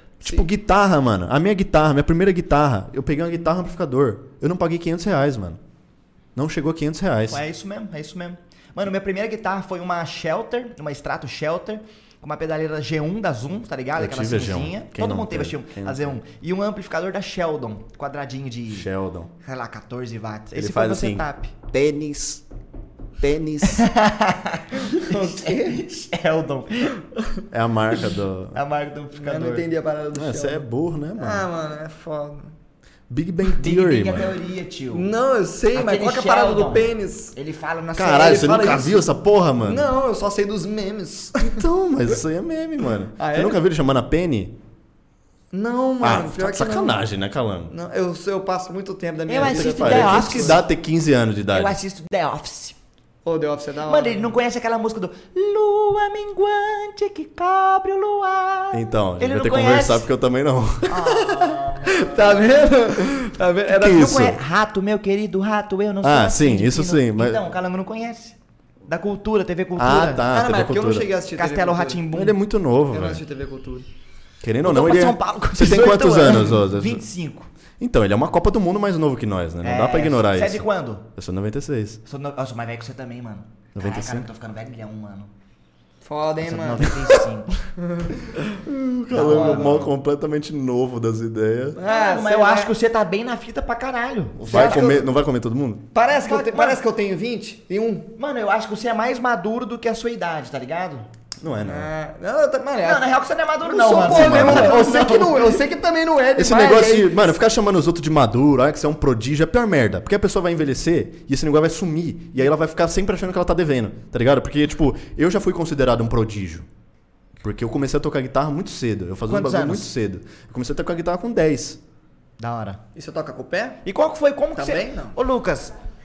Tipo, guitarra, mano. A minha guitarra, minha primeira guitarra, eu peguei uma guitarra amplificador. Eu não paguei 500 reais, mano. Não chegou a 500 reais. É isso mesmo, é isso mesmo. Mano, minha primeira guitarra foi uma Shelter, uma Strato Shelter, com uma pedaleira G1 da Zoom, tá ligado? Eu Aquela tive a G1. cinzinha. Quem Todo não mundo teve a teve? G1, Quem não a Z1. E um amplificador da Sheldon, quadradinho de, Sheldon. sei lá, 14 watts. Ele Esse faz foi o assim. meu setup. Tênis. Tênis. Sheldon, é a marca do. a marca do Eu amplificador. não entendi a parada do Ah, Você é Ah, Sheldon. burro, né, mano? Ah, mano, é foda. Big Bang Big Theory, Bang é mano. Hum. teoria, tio. Não, eu sei, mas Aquele qual que é a parada Sheldon. do pênis? Ele fala na Caralho, Ele você fala nunca isso. viu essa porra, mano? Não, eu só sei dos memes. Então, mas isso aí é meme, mano. Ah, Você é? nunca viu ele chamando a Penny? Não, mano, ah, pior tá de que não. sacanagem, né, Calando? Não, é eu, eu passo muito tempo da minha Eu vida. assisto fazendo The Por isso. isso que dá ter 15 anos de Eu idade. assisto The Office. Ô, The Office é da hora. Mano, ele não conhece aquela música do Lua minguante que cobre o luar. Então, a gente ele vai não ter que conhece. conversar porque eu também não. Tá vendo? Tá vendo? É da Que Não isso? conhece- Rato, meu querido rato, eu não sou. Ah, assim sim, de isso fino. sim, mas- Então, o Calango não conhece. Da cultura, TV Cultura. Ah, tá. Ah, não, TV mas é porque eu não Cultura. cheguei a assistir Castelo TV Cultura. Ratimbum. Ele é muito novo, Eu não velho. assisti TV Cultura. Querendo ou Mudou não, pra ele é... São Paulo com Você tem 18 quantos anos, Oza? 25. Então, ele é uma Copa do Mundo mais novo que nós, né? Não dá pra você ignorar isso. é de quando? Eu sou 96. Eu sou, no... eu sou mais velho que você também, mano. 95? Caralho, cara, eu tô ficando velho milhão, mano. Foda, hein, Eu sou de É, mano. 95. O Calango é mal completamente novo das ideias. Ah, Mano, mas sei eu lá. acho que você tá bem na fita pra caralho. Vai acha que comer, eu- Não vai comer todo mundo? Parece que, eu te- Mano. parece que eu tenho 20 e 1. Mano, eu acho que você é mais maduro do que a sua idade, tá ligado? Não é, não. Ah, não, eu tô- mano, eu- Não, na real que você não é maduro, eu não, sou mano. porra Você é nenhuma. maduro, eu sei que não, eu sei que também não é demais. Esse negócio aí- de, mano, ficar chamando os outros de maduro, ah, que você é um prodígio, é a pior merda. Porque a pessoa vai envelhecer e esse negócio vai sumir. E aí ela vai ficar sempre achando que ela tá devendo, tá ligado? Porque, tipo, eu já fui considerado um prodígio. Porque eu comecei a tocar guitarra muito cedo. Eu fazia um Quantos bagulho anos? muito cedo. Eu comecei a tocar guitarra com 10. Da hora. E você toca com o pé? E qual que foi? Como que Também você... não. Ô, Lucas,